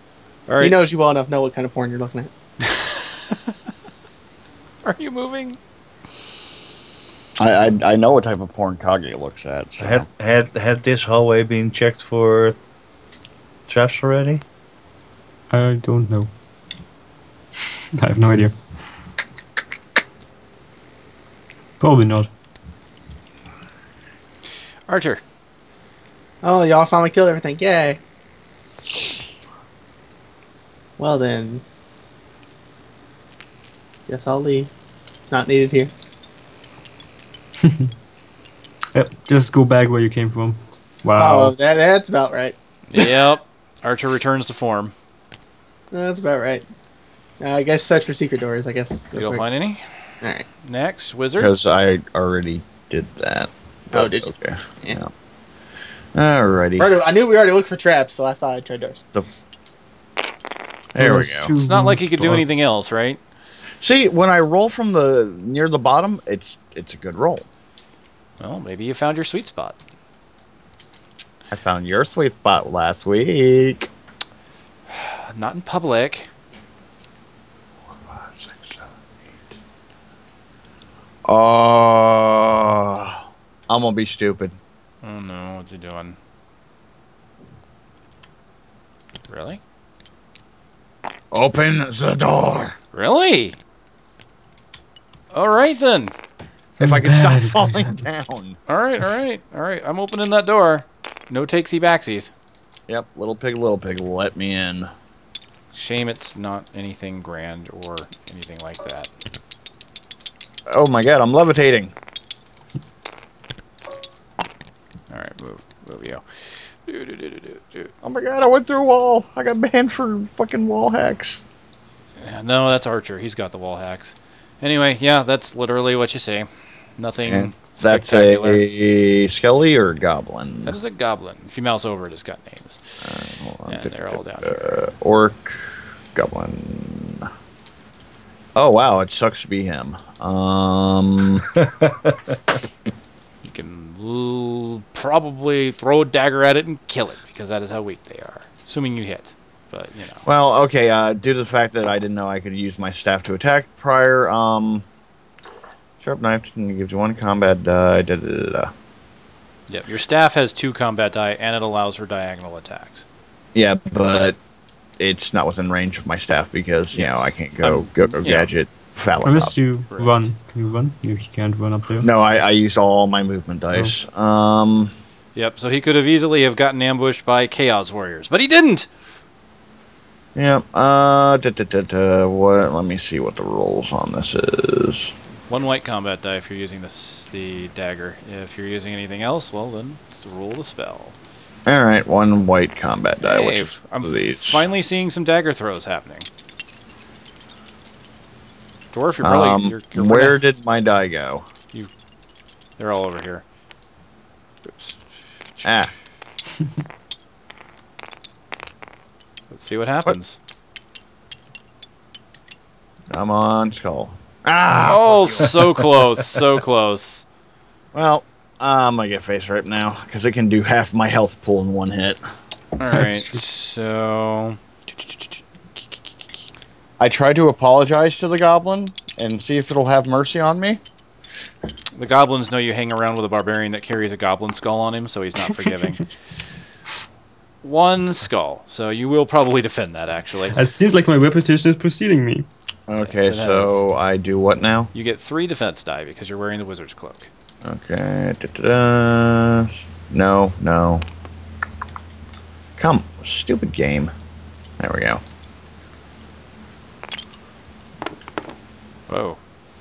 All right. He knows you well enough know what kind of porn you're looking at. Are you moving? I, I I know what type of porn Kage looks at. So. Had had had this hallway been checked for traps already? I don't know. I have no idea. Probably not. Archer. Oh, y'all finally killed everything. Yay. Well then. Guess I'll leave. Not needed here. Yep, just go back where you came from. Oh, Wow. that, that's about right. yep. Archer returns to form. That's about right. Uh, I guess search for secret doors, I guess. You don't find any. Alright. Next, wizard. Because I already did that. Oh, did you? Okay. Yeah. Alrighty. Already- I knew we already looked for traps, so I thought I'd try doors. There we go. It's not like he could do anything else, right? See, when I roll from the near the bottom, it's it's a good roll. Well, maybe you found your sweet spot. I found your sweet spot last week. Not in public. Five, six, seven, eight. Oh, I'm gonna be stupid. Oh no, what's he doing? Really? Open the door. Really? All right then. If I could stop is going to falling down. All right, all right, all right. I'm opening that door. No takesy backsies. Yep, little pig, little pig, let me in. Shame it's not anything grand or anything like that. Oh my god, I'm levitating. All right, move, move you. Do, do, do, do, do, do. Oh my god, I went through a wall. I got banned for fucking wall hacks. Yeah, No, that's Archer. He's got the wall hacks. Anyway, yeah, that's literally what you say. Nothing And That's spectacular. a skelly or a goblin. That is a goblin. If you mouse over it, it's got names. Hold on. And they're all down Uh, orc, goblin. Oh wow, it sucks to be him. Um, You can l- probably throw a dagger at it and kill it because that is how weak they are, assuming you hit. But you know, well, okay. Uh, due to the fact that I didn't know I could use my staff to attack prior, um, sharp knife gives you one combat die. Da, da, da, da. yep. Your staff has two combat die and it allows for diagonal attacks. Yeah, but it's not within range of my staff because you know I can't go Um, go, go gadget foul Unless up. you Correct. run. Can you run? You can't run up there. No, I, I used all my movement dice. Um, Yep. So he could have easily have gotten ambushed by chaos warriors, but he didn't. yeah. Uh, da, da, da, da, what? Let me see what the rolls on this is. One white combat die if you're using this the dagger. If you're using anything else, well then it's the rule of the spell. All right, one white combat die. Hey, which is I'm these? finally seeing some dagger throws happening. Dwarf, you're probably Um, you're, you're where winning. did my die go? They're all over here. Oops. Ah, Let's see what happens. I'm on skull. Ah. oh, so close, so close. Well, I'm gonna get face right now because it can do half my health pool in one hit. All That's right, true. so I try to apologize to the goblin and see if it'll have mercy on me. the goblins know you hang around with a barbarian that carries a goblin skull on him, so he's not forgiving. One skull, so you will probably defend that. Actually, It seems like my reputation is preceding me. Okay, Yes, it so I do what now? you get three defense die because you're wearing the wizard's cloak. Okay. da-da-da. No, no. Come, stupid game. There we go. Whoa.